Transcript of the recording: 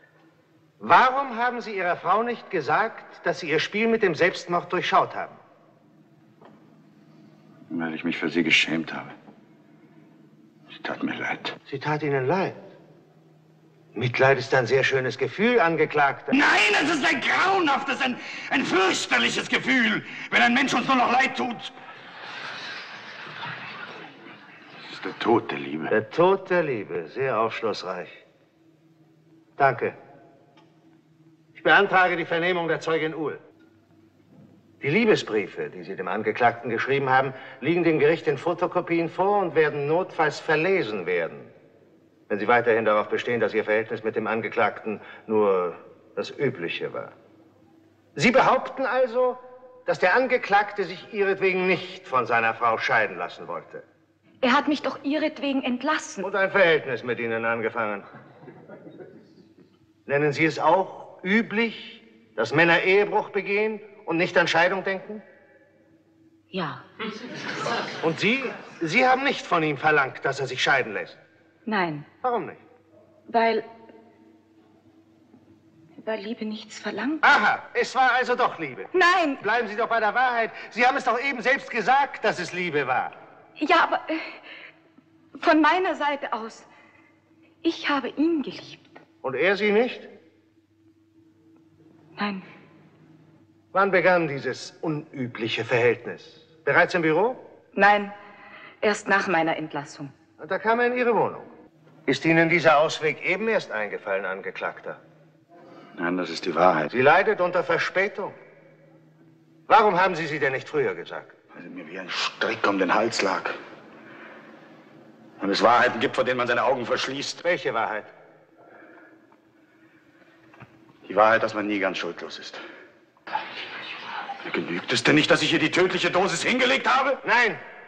Warum haben Sie Ihrer Frau nicht gesagt, dass Sie Ihr Spiel mit dem Selbstmord durchschaut haben? Weil ich mich für sie geschämt habe. Sie tat mir leid. Sie tat Ihnen leid. Mitleid ist ein sehr schönes Gefühl, Angeklagter. Nein, es ist ein grauenhaftes, ein, ein fürchterliches Gefühl, wenn ein Mensch uns nur noch leid tut. Es ist der Tod der Liebe. Der Tod der Liebe, sehr aufschlussreich. Danke. Ich beantrage die Vernehmung der Zeugin Uhl. Die Liebesbriefe, die Sie dem Angeklagten geschrieben haben, liegen dem Gericht in Fotokopien vor und werden notfalls verlesen werden. Wenn Sie weiterhin darauf bestehen, dass Ihr Verhältnis mit dem Angeklagten nur das Übliche war. Sie behaupten also, dass der Angeklagte sich ihretwegen nicht von seiner Frau scheiden lassen wollte. Er hat mich doch ihretwegen entlassen. Und ein Verhältnis mit Ihnen angefangen. Nennen Sie es auch üblich, dass Männer Ehebruch begehen und nicht an Scheidung denken? Ja. Und Sie, Sie haben nicht von ihm verlangt, dass er sich scheiden lässt. Nein, Warum nicht? weil. weil Liebe nichts verlangt. Aha, es war also doch Liebe. Nein! Bleiben Sie doch bei der Wahrheit. Sie haben es doch eben selbst gesagt, dass es Liebe war. Ja, aber. äh, von meiner Seite aus. Ich habe ihn geliebt. Und er Sie nicht? Nein, Wann begann dieses unübliche Verhältnis? Bereits im Büro? nein, erst nach meiner Entlassung. Da kam er in Ihre Wohnung. Ist Ihnen dieser Ausweg eben erst eingefallen, Angeklagter? Nein, das ist die Wahrheit. Sie leidet unter Verspätung. Warum haben Sie sie denn nicht früher gesagt? Weil sie mir wie ein Strick um den Hals lag. Und es Wahrheiten gibt, vor denen man seine Augen verschließt. Welche Wahrheit? Die Wahrheit, dass man nie ganz schuldlos ist. Genügt es denn nicht, dass ich ihr die tödliche Dosis hingelegt habe? Nein,